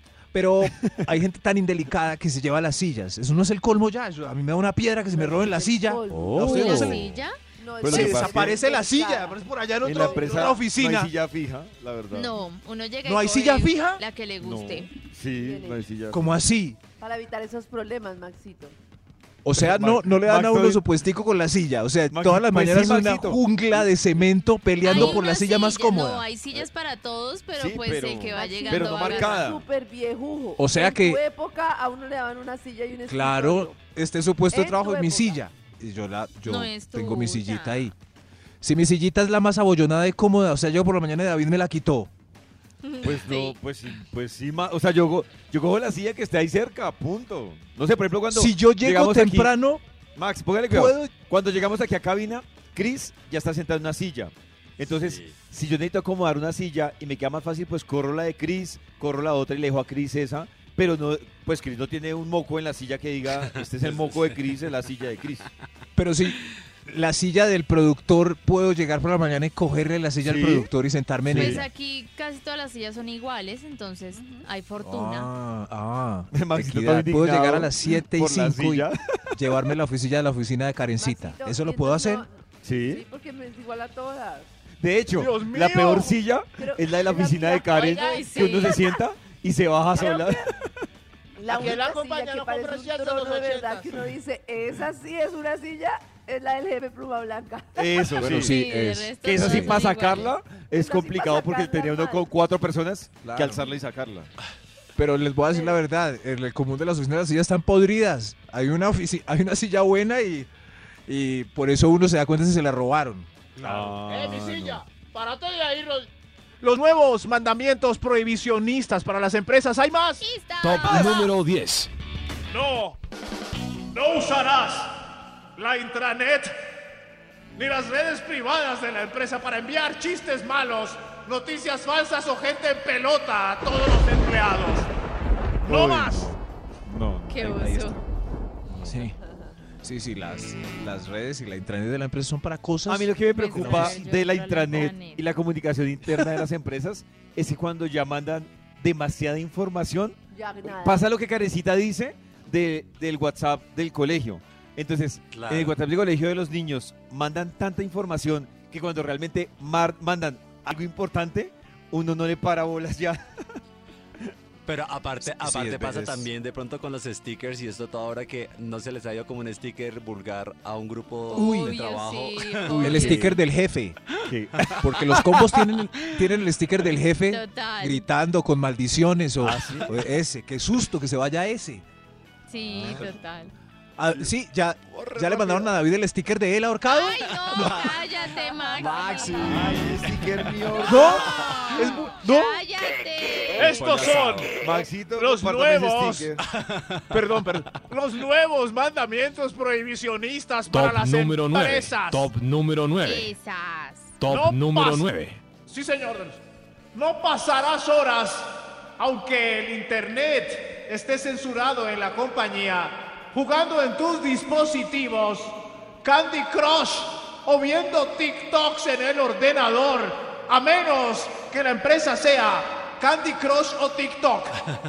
Pero hay gente tan indelicada que se lleva las sillas. Eso no es el colmo ya. eso- a mí me da una piedra que se me roben la silla. Oh. A usted ¿La no se le- silla? No, Pero es se lo que pasa es que- desaparece la silla, Pesada. aparece por allá en, en otro- la empresa en otra oficina. no hay silla fija, la verdad. No, uno llega y ¿No hay coge silla fija? La que le No. guste. Sí, no hay silla. ¿Cómo así? Para evitar esos problemas, Maxito. O sea, no, no le dan a uno Maxwell- su puestico con la silla. O sea, Max- todas las pues sí, mañanas es una Maxito. jungla de cemento peleando Hay por la una silla más No, cómoda. hay sillas para todos, pero Sí, pues pero- el que va Maxito, llegando pero no va a ganar. marcada. Súper viejujo. O sea en que- tu época a uno le daban una silla y un Claro, escritorio. este supuesto En trabajo tu es mi época. silla. Y yo la, yo No es tengo mi tuya. sillita ahí. Si mi sillita es la más abollonada y cómoda, o sea, yo por la mañana David me la quitó. Pues no, Sí. pues sí, pues sí, ma- o sea, yo, go- yo cojo la silla que está ahí cerca, punto. No sé, por ejemplo, cuando si yo llego llegamos aquí- temprano, Max, póngale cuidado. puedo. Cuando llegamos aquí a cabina, Chris ya está sentado en una silla. Entonces, si yo necesito acomodar una silla y me queda más fácil, pues corro la de Chris, corro la otra y le dejo a Chris esa. Pero no, pues Chris no tiene un moco en la silla que diga, este es el moco de Chris, es la silla de Chris. Pero si la silla del productor, puedo llegar por la mañana y cogerle la silla Sí. al productor y sentarme en Pues ella. aquí casi todas las sillas son iguales, entonces hay fortuna. Ah, ah. Maxito equidad. está Puedo indignado llegar a las 7 y por la 5 y silla. llevarme la oficina de la oficina de Karencita. Maxito, ¿Eso lo siento puedo que hacer? no- Sí. Sí, porque me es igual a todas. De hecho, Dios la mío. peor silla Creo- es la de la oficina de mía- Karen, Oiga, y que uno sí. se sienta y se baja Creo sola. La Que la única acompaña, silla que no compra parece sillas un de trono los de verdad ochentas. que uno dice, esa sí es una silla, es la del jefe pluma blanca. Eso, Bueno, sí. sí, de es. resto Que es todas así Sí. son para iguales. sacarla es Esa sí, complicado para porque sacarla, tenía uno con madre. cuatro personas que Claro. alzarla y sacarla. Pero les voy a decir la verdad, en el común de las oficinas las sillas están podridas. Hay una, ofici- hay una silla buena y, y por eso uno se da cuenta si se la robaron. ¡Eh, mi silla! ¡Párate de ahí, Rod- Los nuevos mandamientos prohibicionistas para las empresas. ¿Hay más? ¡Lista! Top número 10. No. No usarás la intranet ni las redes privadas de la empresa para enviar chistes malos, noticias falsas o gente en pelota a todos los empleados. No Uy, más. No. ¡Qué Ahí- ahí oso! Sí. Sí, sí, las, las redes y la intranet de la empresa son para cosas. A mí lo que me Pues no, preocupa yo de la entro a la intranet intranet. y la comunicación interna de las empresas es que cuando ya mandan demasiada información, Ya nada. pasa lo que Carecita dice de- del WhatsApp del colegio. Entonces, Claro. en el WhatsApp del colegio de los niños mandan tanta información que cuando realmente mar- mandan algo importante, uno no le para bolas ya. Pero aparte, Sí, sí, aparte es- pasa es- también de pronto con los stickers y esto todo ahora que no se les ha ido como un sticker vulgar a un grupo de Obvio, trabajo. sí, El obvio. sticker del jefe. Porque los combos tienen, tienen el sticker del jefe Total. gritando con maldiciones o, Ah, o ese. Qué susto que se vaya ese. Sí, total. Ah, sí, ya, ya le mandaron a David el sticker de él ahorcado. ¡Ay, no! ¡Cállate, Max! Maxi. ¿No? Es bu- ¿no? ¡Cállate! Estos son Maxito, Los compártame ese nuevos. sticker. Perdón, perdón. Los nuevos mandamientos prohibicionistas para Top las número 9. empresas. Top número 9. Esas. Top No número pasa. 9. Sí, señor. No pasarás horas, aunque el Internet esté censurado en la compañía, jugando en tus dispositivos Candy Crush o viendo TikToks en el ordenador, a menos que la empresa sea Candy Crush o TikTok.